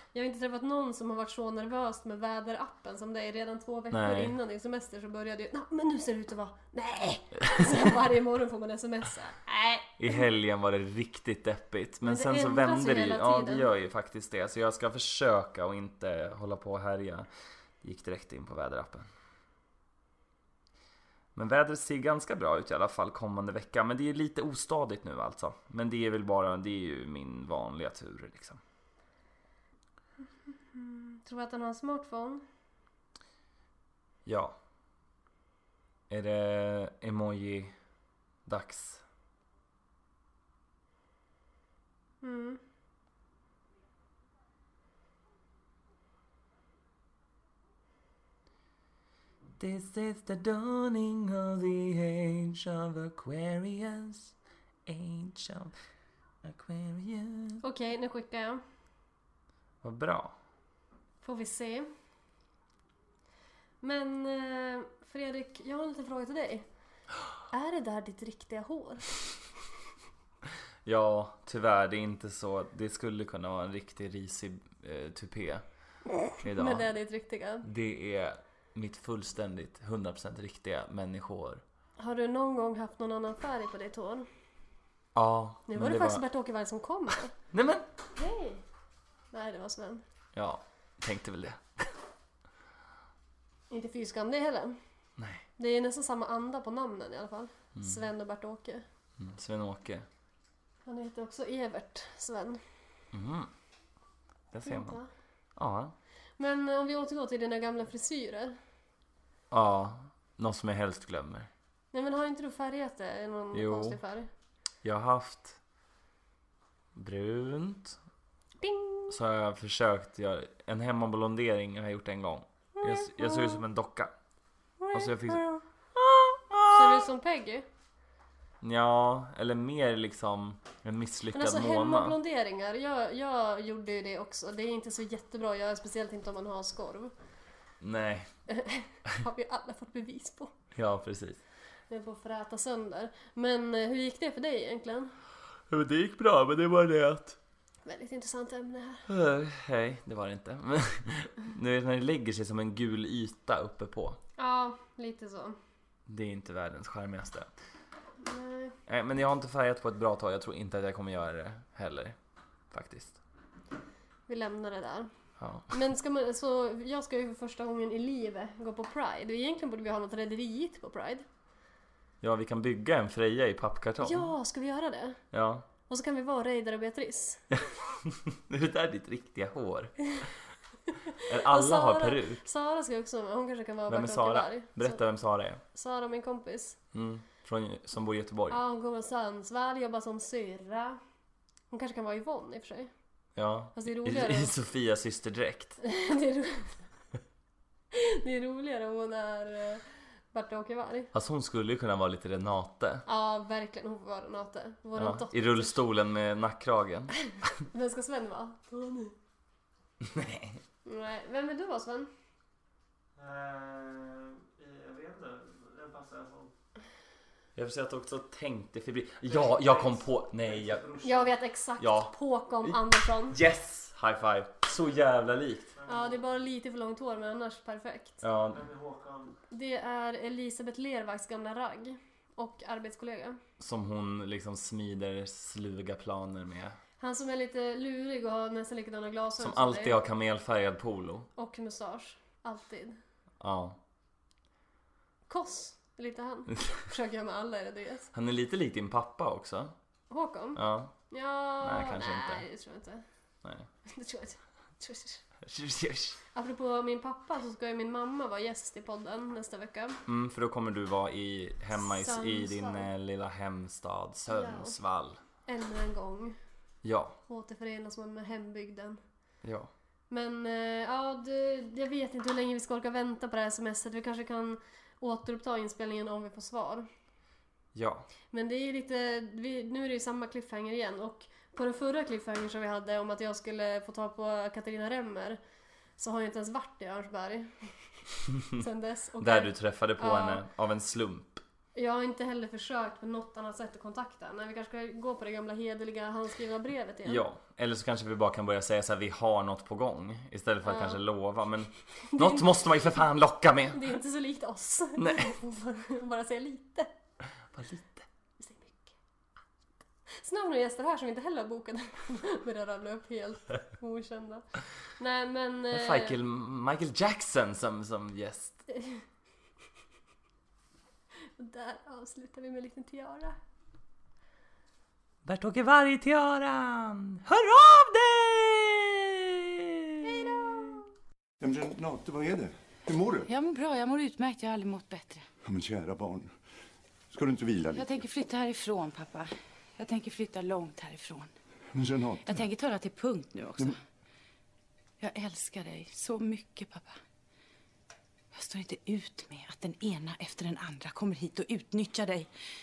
Jag har inte träffat någon som har varit så nervös med väderappen som dig. Redan två veckor Nej. innan din semester så började ju... "Nå, Men nu ser det ut att vara... Nej! Sen varje morgon får man smsa. Nej! I helgen var det riktigt deppigt. Men, Men det sen så ändras ju vände det ju. hela Ja, det tiden. gör ju faktiskt det. Så jag ska försöka och inte hålla på och härja. Gick direkt in på väderappen. Men vädret ser ganska bra ut i alla fall kommande vecka. Men det är lite ostadigt nu alltså. Men det är väl bara, det är ju min vanliga tur liksom. Mm, Tror att han har en smartphone? Ja. Är det emoji-dags? Mm. This is the dawning of the age of Aquarius. Age of Aquarius. Okej, nu skickar jag. Vad bra. Får vi se. Men eh, Fredrik, jag har en liten fråga till dig. Är det där ditt riktiga hår? Ja, tyvärr, det är inte så. Det skulle kunna vara en riktig risig eh, tupé idag. Men det är ditt riktiga. Det är mitt fullständigt 100% riktiga människor. Har du någon gång haft någon annan färg på ditt hår? Ja, Nu men var det, faktiskt var- Bert-Åke Wall som kom här. Nej men! Hej! Nej, det var Sven. Ja, tänkte väl det. Inte fy skam det heller. Nej. Det är nästan samma anda på namnen i alla fall. Sven och Bert-Åke. Mm. Sven-Åke. Han heter också Evert Sven. Mm. Där ser man. Va? Ja. Men om vi återgår till dina gamla frisyrer. Ja, något som jag helst glömmer. Nej men har inte du färgat det i någon Jo. konstig färg? Jag har haft brunt. Ping! Så har jag försökt göra en hemmablondering har jag gjort en gång. Jag, jag såg ut som en docka. Alltså jag fick Ser du ut som Peggy? Ja, eller mer liksom en Men misslyckad alltså Mona. hemmablonderingar, jag, jag gjorde ju det också. Det är inte så jättebra att göra, speciellt inte om man har skorv. Nej, har vi alla fått bevis på. ja precis. Jag får fräta sönder. Men eh, hur gick det för dig egentligen? Ja, men Det gick bra, men det var det att... Väldigt intressant ämne här. Eh, Nej, det var det inte. Men, nu vet när det lägger sig som en gul yta uppe på. Ja, lite så. Det är inte världens charmigaste. Nej. Nej, men jag har inte färgat på ett bra tag. Jag tror inte att jag kommer göra det heller. Faktiskt. Vi lämnar det där. Ja. Men ska man, så jag ska ju för första gången i livet gå på Pride. Och egentligen borde vi ha något rederiigt på Pride. Ja, vi kan bygga en Freja i pappkartong. Ja, ska vi göra det? ja. Och så kan vi vara Reidar och Beatrice. Det där är ditt riktiga hår. Alla har Sara. peruk. Sara ska också med. Hon kanske kan vara Vem är Bert Sara? Åkerberg. Berätta vem Sara är. Så, Sara, min kompis. Mm. Från, som bor i Göteborg. Ja, hon kommer från Sundsvall, jobbar som syrra. Hon kanske kan vara Yvonne i och för sig. Ja. Fast det är I, roligare I Sofias systerdräkt. Det är, ro... det är roligare om hon är eh, Bert-Åke Varg. Alltså hon skulle ju kunna vara lite Renate. Ja, verkligen. Hon får vara Renate. Vår Ja, dotter. I rullstolen med nackkragen. Vem ska Sven vara? Tony. Nej. Nej. Vem vill du vara Sven? jag vet inte. Den passar som... Jag får säga att jag också tänkte febrilt. Ja, jag kom på. Nej, jag... Jag vet exakt. Ja. Håkon Andersson. Yes! High five. Så jävla likt. Ja, det är bara lite för långt hår men annars perfekt. Ja, är Håkan? Det är Elisabeth Lervaks gamla ragg och arbetskollega. som hon liksom smider sluga planer med. Han som är lite lurig och har nästan likadana glasögon Som alltid dig. har kamelfärgad polo. Och mustasch. Alltid. Ja. Koss. Eller inte han. Försöker jag med alla, är det deras? Han är lite lik din pappa också. Håkon? Ja. Ja, Nej, kanske nej, inte. det tror jag inte. Nej. Det tror jag inte. Det tror jag inte. Apropå min pappa så ska ju min mamma vara gäst i podden nästa vecka. Mm, för då kommer du vara i, hemma i, i din Sundsvall. eh, lilla hemstad Sundsvall. Ännu en gång. Ja. Återförenas man med hembygden. Ja. Men eh, ja, det, jag vet inte hur länge vi ska orka vänta på det här smset. Vi kanske kan återuppta inspelningen om vi får svar. Ja. Men det är ju lite, vi, nu är det ju samma cliffhanger igen och på den förra cliffhanger som vi hade om att jag skulle få ta på Katarina Remmer så har jag inte ens varit i Örnsberg sen dess. Och Där du träffade på Ja. henne av en slump. Jag har inte heller försökt på något annat sätt att kontakta henne. Vi kanske ska gå på det gamla hederliga handskrivna brevet igen. Ja. Eller så kanske vi bara kan börja säga så här, vi har något på gång. Istället för att Ja. kanske lova. Men något måste man ju för fan locka med. Det är inte så likt oss. Nej. Bara säga lite. Bara lite. Vi säger mycket. Så nu har vi några gäster här som vi inte heller har bokat. Börjar rabbla upp helt okända. Nej men... eh, Michael, Michael Jackson som, som gäst. eh, Där avslutar vi med en liten tiara. Bert-Åke Varg-tiaran! Hör av dig! Ja, men Renate, vad är det? Hur mår du? Jag mår bra, jag mår utmärkt. Jag har aldrig mått bättre. Ja, men kära barn, ska du inte vila lite? Jag tänker flytta härifrån, pappa. Jag tänker flytta långt härifrån. Men Renate, Jag tänker ta det till punkt nu också. Jag älskar dig så mycket, pappa. Jag står inte ut med att den ena efter den andra kommer hit och utnyttjar dig.